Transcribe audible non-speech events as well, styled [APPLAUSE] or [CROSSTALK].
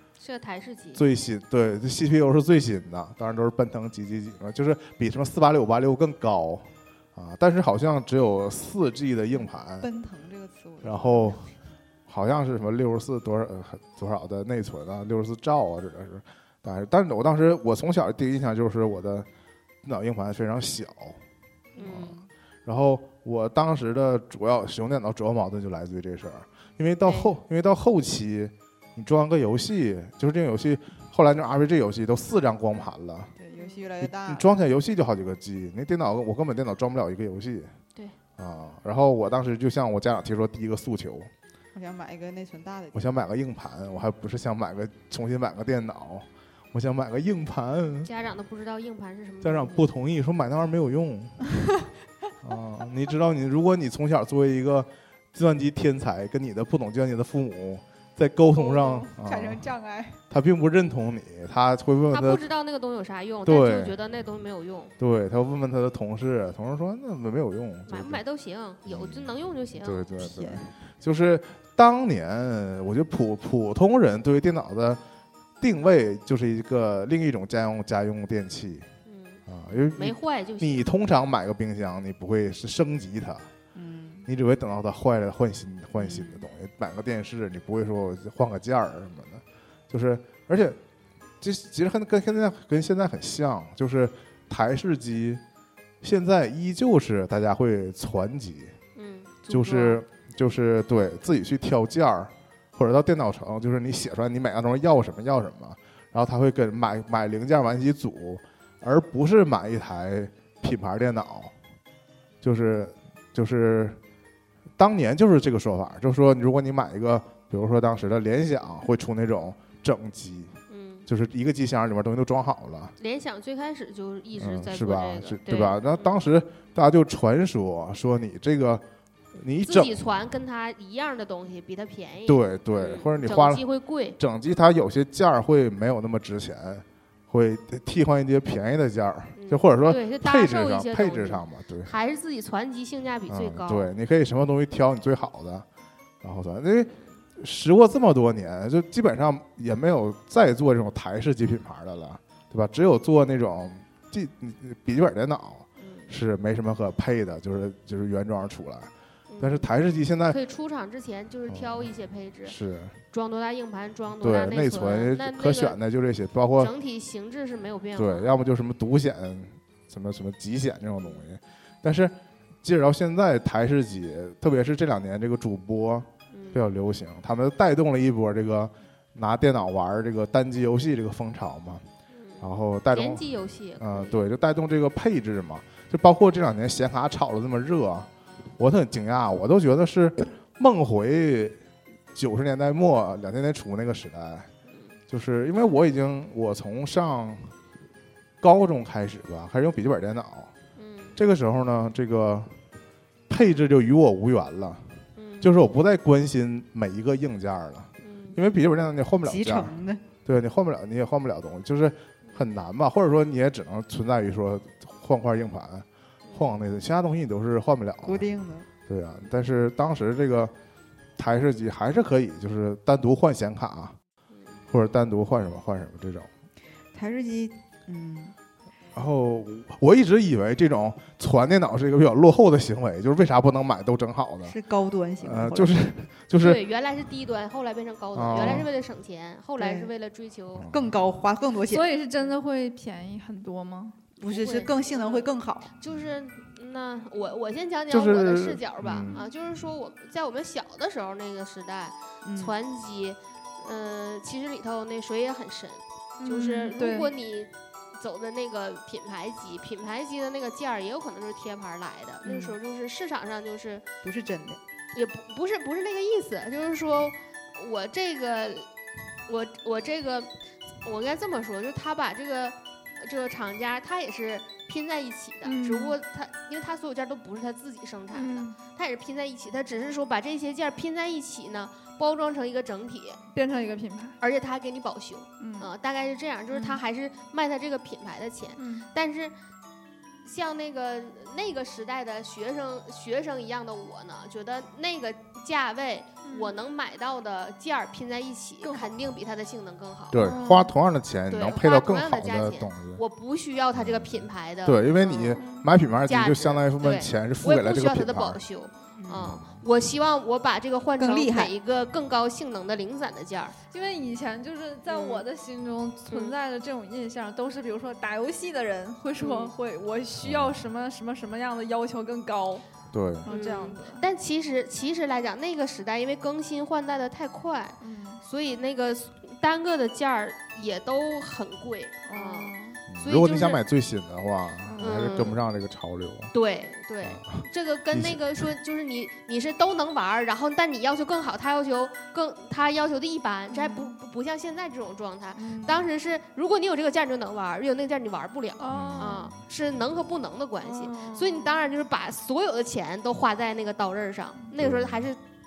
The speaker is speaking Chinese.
是个台式机，最新，对这，CPU 是最新的，当然都是奔腾几几几嘛，就是比什么四八六五八六更高啊，但是好像只有四 G 的硬盘，奔腾这个词，我然后好像是什么六十四多少呃多少的内存啊，六十四兆啊，指的是。但是，但是我当时我从小第一印象就是我的电脑硬盘非常小，嗯，然后我当时的主要使用电脑主要矛盾就来自于这事儿，因为到后，因为到后期你装个游戏，就是这种游戏，后来那种 RPG 游戏都四张光盘了，对游戏越来你越大嗯你，装起来游戏就好几个 G，那电脑我根本电脑装不了一个游戏。对。啊，然后我当时就向我家长提出了第一个诉求，我想买一个内存大的。我想买个硬盘，我还不是想买个重新买个电脑，我想买个硬盘。家长都不知道硬盘是什么东西。家长不同意，说买那玩意儿没有 [LAUGHS] 用。啊，你知道你，如果你从小作为一个计算机天才，跟你的不懂计算机的父母在沟通上、哦啊、产生障碍，他并不认同你，他会问他不问他，知道那个东西有啥用，但对就是觉得那东西没有用，对他会问问他的同事，同事说那没有用，就买是不买啊都行，有就能用就行。嗯对对对天，就是当年，我觉得普普通人对于电脑的定位就是一个另一种家用家用电器嗯，啊，因为没你坏就行。你通常买个冰箱，你不会是升级它，嗯，你只会等到它坏了换新换新的东西。买个电视，你不会说我换个架儿什么的，就是而且其实其实跟跟现在跟现在很像，就是台式机现在依旧是大家会攒机。嗯，组就装是就是对自己去挑件儿，或者到电脑城，就是你写出来你每样东西要什么要什么，然后他会跟买买零件往一起组，而不是买一台品牌电脑，就是就是当年就是这个说法，就是说如果你买一个，比如说当时的联想会出那种整机，嗯，就是一个机箱里面东西都装好了。联想最开始就一直在嗯、是做吧？这个，是对吧？然后当时大家就传说说你这个，你自整己传跟它一样的东西比它便宜，对对，嗯或者你整花了机会贵，整机，它有些件儿会没有那么值钱，会替换一些便宜的件儿，就嗯或者说对，就搭配置售一上些配东置西，上嘛，对，还是自己传机性价比最嗯高。对，你可以什么东西挑你最好的，然后算，因为时过这么多年，就基本上也没有再做这种台式机品牌的了，对吧？只有做那种记笔记本电脑嗯，是没什么可配的，就是就是原装出来，嗯但是台式机现在可以出厂之前就是挑一些配置，是装多大硬盘，装多大对内存存，啊那可选那的就这些，包括个整体形制是没有变化。对，要么就什么独显、什么什么极显这种东西。但是，截止到现在，台式机，特别是这两年这个主播嗯比较流行，他们带动了一波这个拿电脑玩儿这个单机游戏这个风潮嘛，嗯，然后带联动，机游戏也可以，嗯、对，就带动这个配置嘛，就包括这两年显卡炒的这么热，啊我都很惊讶，我都觉得是梦回九十年代末两千年初那个时代，就是因为我已经我从上高中开始吧，开始用笔记本电脑，嗯这个时候呢，这个配置就与我无缘了，嗯，就是我不再关心每一个硬件了，嗯因为笔记本电脑你换不了集件儿，成的，对你换不了，你也换不了东西，就是很难吧，或者说你也只能存在于说换块硬盘，换那个，其他东西你都是换不了的，固定的，对啊，但是当时这个台式机还是可以，就是单独换显卡，啊嗯或者单独换什么换什么这种。台式机，嗯，然后我一直以为这种攒电脑是一个比较落后的行为，就是为啥不能买都整好的？是高端型嗯的，呃，或者就是就是对，原来是低端，后来变成高哦端，原来是为了省钱，后来对是为了追求嗯更高，花更多钱，所以是真的会便宜很多吗？不是，不是会更性能会更好。就是那我我先讲就讲是我的视角吧、嗯啊，就是说我在我们小的时候那个时代，嗯传机，嗯、其实里头那水也很深，就是嗯如果对，你走的那个品牌机，品牌机的那个件儿也有可能就是贴牌儿来的，那嗯时候就是市场上就是不是真的，也不不是不是那个意思，就是说我这个我我这个我应该这么说，就是他把这个这个厂家他也是拼在一起的，嗯只不过他因为他所有件儿都不是他自己生产的，嗯，他也是拼在一起，他只是说把这些件儿拼在一起呢，包装成一个整体，变成一个品牌，而且他还给你保修啊、嗯大概是这样，就是他嗯还是卖他这个品牌的钱，嗯但是像那个那个时代的学生学生一样的我呢，觉得那个价位我能买到的件儿拼在一起，更好肯定比它的性能更好。对，花同样的钱你哦对能配到更花好同样的的价钱东西。我不需要它这个品牌的，对，因为你嗯买品牌机价值就相当于部分对钱是付我给也了不这需个要它品的牌保。修。哦嗯，嗯，我希望我把这个换成更厉害每一个更高性能的零散的件儿。因为以前就是在嗯我的心中存嗯在着这种印象，都是比如说打游戏的人会说嗯会我需要什么什么什么样的要求更高，对，然后嗯这样子，但其实其实来讲，那个时代因为更新换代的太快，嗯，所以那个单个的件儿也都很贵啊。哦，所以如果就你想是嗯买最新的话，你还是跟不上这个潮流。对对，啊这个跟你那是个说，就是你你是都能玩儿，然后但你要求更好，他要求更他要求的一般，这还不不不像现在这种状态。嗯当时是，如果你有这个价你就能玩儿，有那个价你玩儿不了啊啊，是能和不能的关系。啊所以你当然就是把所有的钱都花在那个刀刃上，那个时候还是